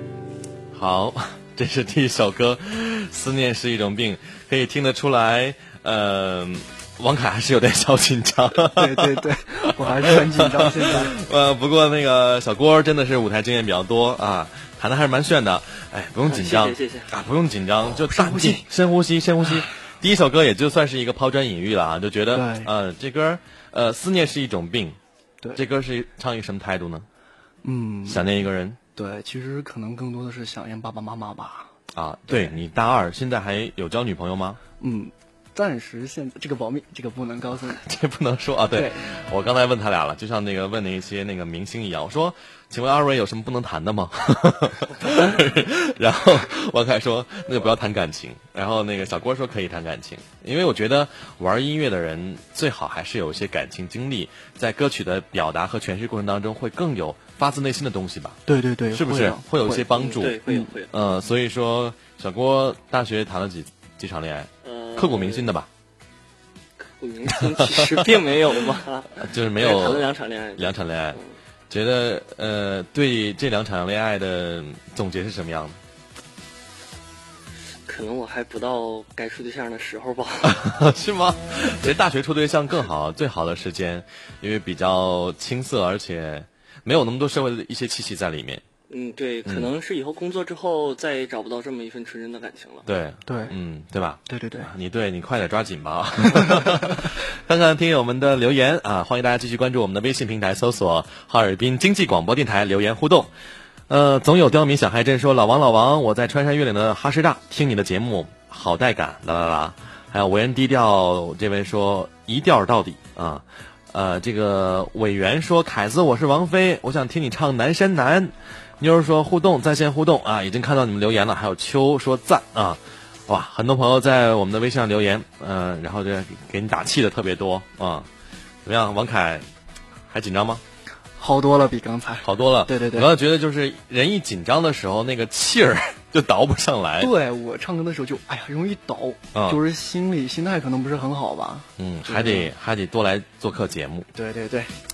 好， 这是第一首歌，《思念是一种病》，可以听得出来，呃，王凯还是有点小紧张。 对对对，我还是很紧张。现在 呃，不过那个小郭真的是舞台经验比较多啊，弹的还是蛮炫的。哎，不用紧张，谢谢谢谢啊，不用紧张，就深大呼吸劲，深呼吸，深呼吸。第一首歌也就算是一个抛砖引玉了啊，就觉得对呃，这歌儿呃，思念是一种病。对这歌是唱一个什么态度呢？嗯，想念一个人对，其实可能更多的是想念爸爸妈妈吧。啊？对你大二，现在还有交女朋友吗？嗯，暂时现在这个保密，这个不能告诉你。这不能说啊。对，对我刚才问他俩了，就像那个问那些那个明星一样，我说：“请问二位有什么不能谈的吗？” 然后王凯说：“那就不要谈感情。”然后那个小郭说：“可以谈感情，因为我觉得玩音乐的人最好还是有一些感情经历，在歌曲的表达和诠释过程当中，会更有发自内心的东西吧？对对对，是不会是的会有一些帮助？对，会有嗯会有。呃，所以说小郭大学谈了几几场恋爱，呃，刻骨铭心的吧？我明星其实并没有吧，就是没谈有了两场恋爱，两场恋爱，觉得呃，对这两场恋爱的总结是什么样的？可能我还不到该处对象的时候吧。 是吗？其实大学处对象更好，最好的时间，因为比较青涩，而且没有那么多社会的一些气息在里面。嗯，对，可能是以后工作之后再也找不到这么一份纯真的感情了。对，对嗯，对吧？对对对，你对你快点抓紧吧， 看看听友们的留言啊！欢迎大家继续关注我们的微信平台，搜索“哈尔滨经济广播电台”留言互动。呃，总有刁民小害朕说：“老王，老王，我在穿山越岭的哈师大听你的节目，好带感！”啦啦啦，还有为人低调这位说一调到底啊。呃，这个委员说：“凯子，我是王菲，我想听你唱《南山南》。”妞儿说：“互动在线互动啊，已经看到你们留言了。”还有秋说赞啊。哇，很多朋友在我们的微信上留言，嗯、然后这给你打气的特别多啊、怎么样，王凯还紧张吗？好多了，比刚才。好多了。对对对我要觉得就是人一紧张的时候，那个气儿 就倒不上来。对我唱歌的时候就哎呀容易抖，啊就是心理心态可能不是很好吧。嗯，还得还得多来做客节目，对对对，